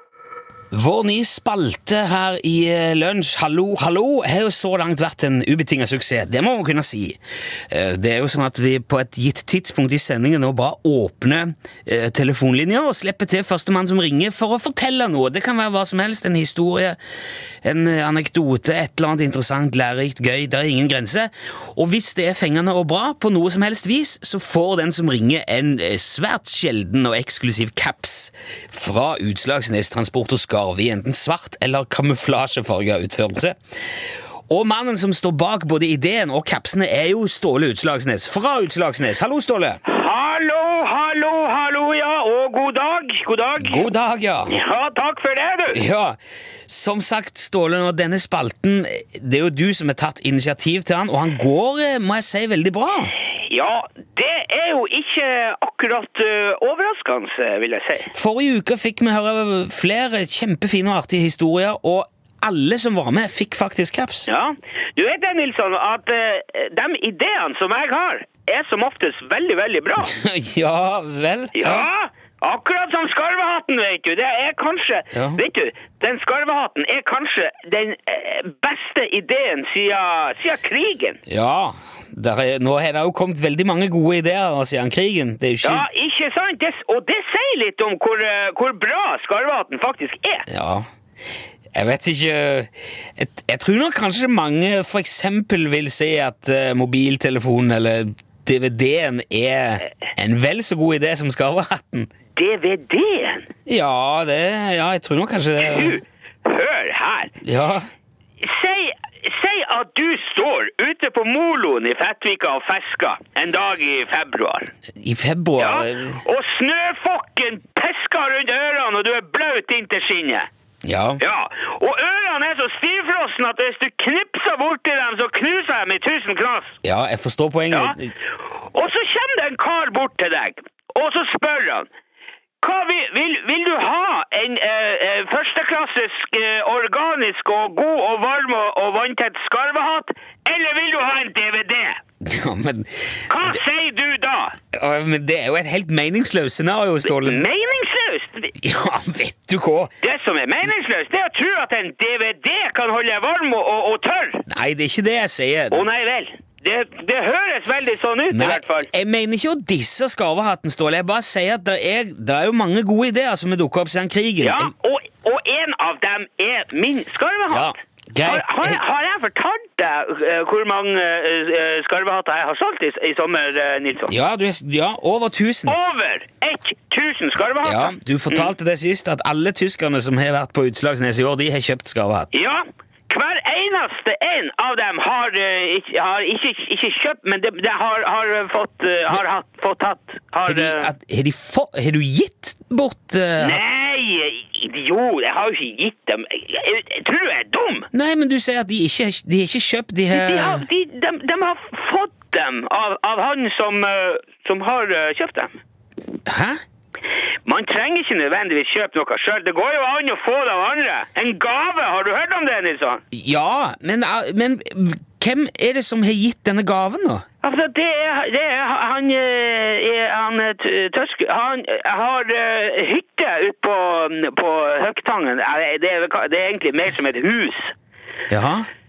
Vår nye spalte her i eh, Lunsj, hallo, hallo, har jo så langt vært en ubetinget suksess. Det må man kunne si. Eh, Det er jo sånn at vi på et gitt tidspunkt i sendingen nå bare åpner eh, telefonlinja og slipper til førstemann som ringer for å fortelle noe. Det kan være hva som helst. En historie, en eh, anekdote, et eller annet interessant, lærerikt, gøy. Det er ingen grenser. Og hvis det er fengende og bra på noe som helst vis, så får den som ringer en eh, svært sjelden og eksklusiv caps fra Utslagsnes Transport og Skarv i enten svart eller kamuflasjefarget utførelse. Og mannen som står bak både ideen og capsene, er jo Ståle Utslagsnes fra Utslagsnes. Hallo, Ståle! Hallo, hallo, hallo, ja, og god dag. God dag. God dag, ja. Ja, takk for det, du. Ja, Som sagt, Ståle, og denne spalten Det er jo du som har tatt initiativ til han, og han går, eh, må jeg si, veldig bra. Ja, det er jo ikke akkurat eh, overraskende, vil jeg si. Forrige uke fikk vi høre flere kjempefine og artige historier, og alle som var med, fikk faktisk caps. Ja, du vet det, Nilsson, at eh, de ideene som jeg har, er som oftest veldig, veldig bra. Ja vel? Ja, akkurat som skarvehatten, vet du. Det er kanskje, Ja. vet du, den skarvehatten er kanskje den eh, beste ideen siden, siden krigen. Ja, der er, Nå har det jo kommet veldig mange gode ideer siden krigen. Det er jo ikke Ja, ikke sant? Det, og det sier litt om hvor, eh, hvor bra skarvehatten faktisk er. Ja. Jeg vet ikke Jeg, jeg tror nok kanskje mange for eksempel vil si at eh, mobiltelefonen eller DVD-en er en vel så god idé som skarvehatten. DVD-en! Ja, det Ja, jeg tror nok kanskje Du, det. hør her. Ja. Si, si at du står ute på moloen i Fettvika og fisker en dag i februar. I Ja, februar og snøfokken pisker rundt ørene, og du er blaut inntil skinnet. Ja. Ja, og ørene er så stivfrosne at hvis du knipser borti dem, så knuser de i tusen knas. ja, jeg forstår poenget. Ja. Og så kommer det en kar bort til deg, og så spør han hva vil, vil, vil du ha en eh, eh, førsteklassisk eh, organisk og god og varm og, og vanntett skarvehatt, eller vil du ha en DVD? Ja, men, Hva sier du da? ja, men det er jo et helt meningsløst scenario, Ståle. Meningsløst! Ja, vet du hva! Det som er meningsløst, det er å tro at en DVD kan holde varm og, og, og tørr. Nei, det er ikke det jeg sier. Å nei vel. Det, det høres veldig sånn ut i hvert fall. jeg mener ikke å disse skarvehatten, Ståle. Jeg bare sier at det er, det er jo mange gode ideer som har dukket opp siden krigen. Ja, og, og en av dem er min skarvehatt. Ja, greit. Har, har, har jeg fortalt deg eh, hvor mange eh, eh, skarvehatter jeg har solgt i, i sommer, eh, Nilsson? Ja, du, er- ja over tusen. Over 1000 Ja, skarvehatter. du fortalte det sist at alle tyskerne som har vært på Utslagsnes i år, de har kjøpt skarvehatt. Ja, hver eneste en av dem har, eh, ikke, har ikke, ikke kjøpt, men det, det har, har eh, fått, eh, har hatt, fått hatt. Har, Har, de, eh, at, har, de få, har du gitt bort eh, hatt? Nei, idiot, jeg har jo ikke gitt dem. Jeg, jeg, jeg tror du jeg er dum. Nei, men du sier at de ikke de har ikke kjøpt de har... De har, de, de, de har fått dem av, av han som, eh, som har eh, kjøpt dem. Hæ? Man trenger ikke nødvendigvis kjøpe noe sjøl. Det går jo an å få det av andre. En gave, har du hørt om det, Nilsson? Ja, men, eh, men hvem er det som har gitt denne gaven, da? Altså, det er, det er han, eh, er han eh, t- Tørsk... Han eh, har eh, hytte ute på, på Høgtangen. Nei, Det er, vel ka- det er egentlig mer som et hus. Jaha?